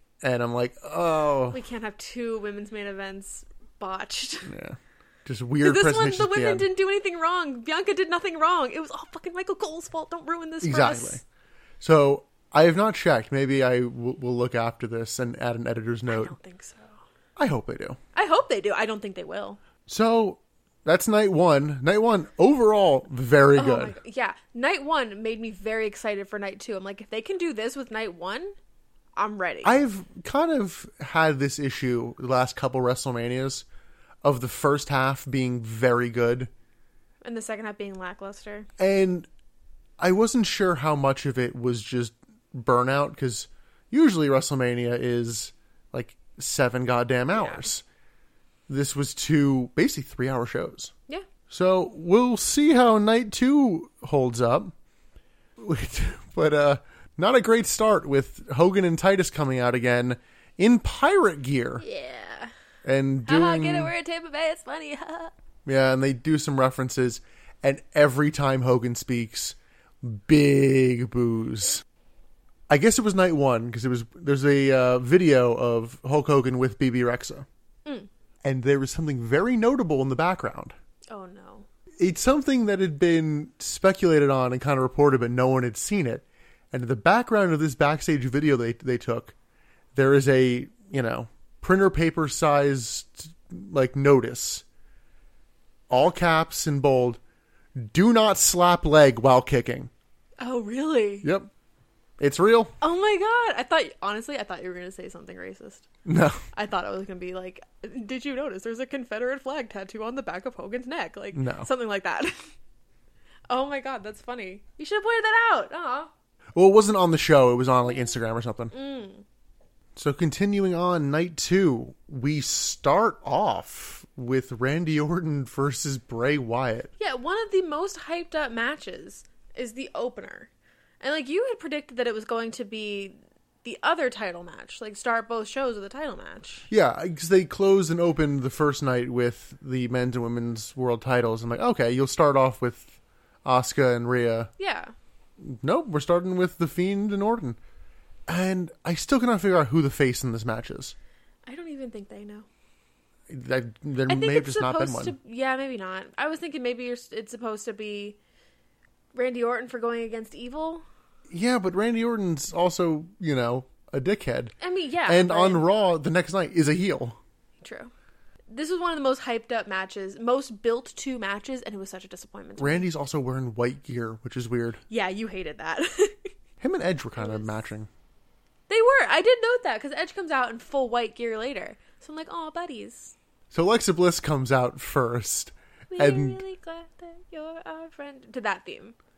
And I'm like, oh, We can't have two women's main events botched. yeah, just weird this one, presentations. the at the women end. didn't do anything wrong. Bianca did nothing wrong. It was all fucking Michael Cole's fault. Don't ruin this for Exactly. us. So I have not checked. Maybe I will will look after this and add an editor's I note. don't think so. I, hope I do. I hope they do. I don't think they will. So that's night one. Night one overall very Oh my good. God. Yeah. Night one made me very excited for night two. I'm like, if they can do this with night one, I'm ready. I've kind of had this issue the last couple WrestleManias of the first half being very good and the second half being lackluster. and I wasn't sure how much of it was just burnout because usually WrestleMania is like seven goddamn hours. This was two, basically three hour shows. Yeah. So we'll see how night two holds up. but uh, not a great start with Hogan and Titus coming out again in pirate gear Yeah. and Haha, doing get it. We're at Tampa Bay. It's funny. Haha. yeah, and they do some references, and every time Hogan speaks, big booze. I guess it was night one because it was there's a uh, video of Hulk Hogan with BB Rexa, and there was something very notable in the background. Oh no. It's something that had been speculated on and kind of reported, but no one had seen it. And in the background of this backstage video they they took, there is a you know printer paper sized like notice, all caps in bold. Do not slap leg while kicking. Oh really? Yep, it's real. Oh my god. I thought honestly, I thought you were gonna say something racist. No, I thought I was gonna be like, did you notice there's a Confederate flag tattoo on the back of Hogan's neck? Like No. something like that. oh my god, that's funny. You should have pointed that out. Aw. well, it wasn't on the show. It was on like Instagram or something. Mm. So continuing on night two, we start off with Randy Orton versus Bray Wyatt. Yeah, one of the most hyped up matches is the opener. And like you had predicted that it was going to be the other title match, like start both shows with a title match. Yeah, because they closed and opened the first night with the men's and women's world titles. I'm like, okay, you'll start off with Asuka and Rhea. Yeah. Nope, we're starting with the Fiend and Orton. And I still cannot figure out who the face in this match is. I don't even think they know. I, there I think may have it's just not been supposed one. to. Yeah, maybe not. I was thinking maybe you're, it's supposed to be Randy Orton for going against evil. Yeah, but Randy Orton's also, you know, a dickhead. I mean, yeah. and but- on Raw the next night is a heel. true, this was one of the most hyped up matches, most built to matches, and it was such a disappointment. Randy's also wearing white gear, which is weird. Yeah, you hated that. Him and Edge were kind of matching. they were. I did note that because Edge comes out in full white gear later, so I'm like, oh, buddies, So Alexa Bliss comes out first, we're and really glad that you're our friend. To that theme,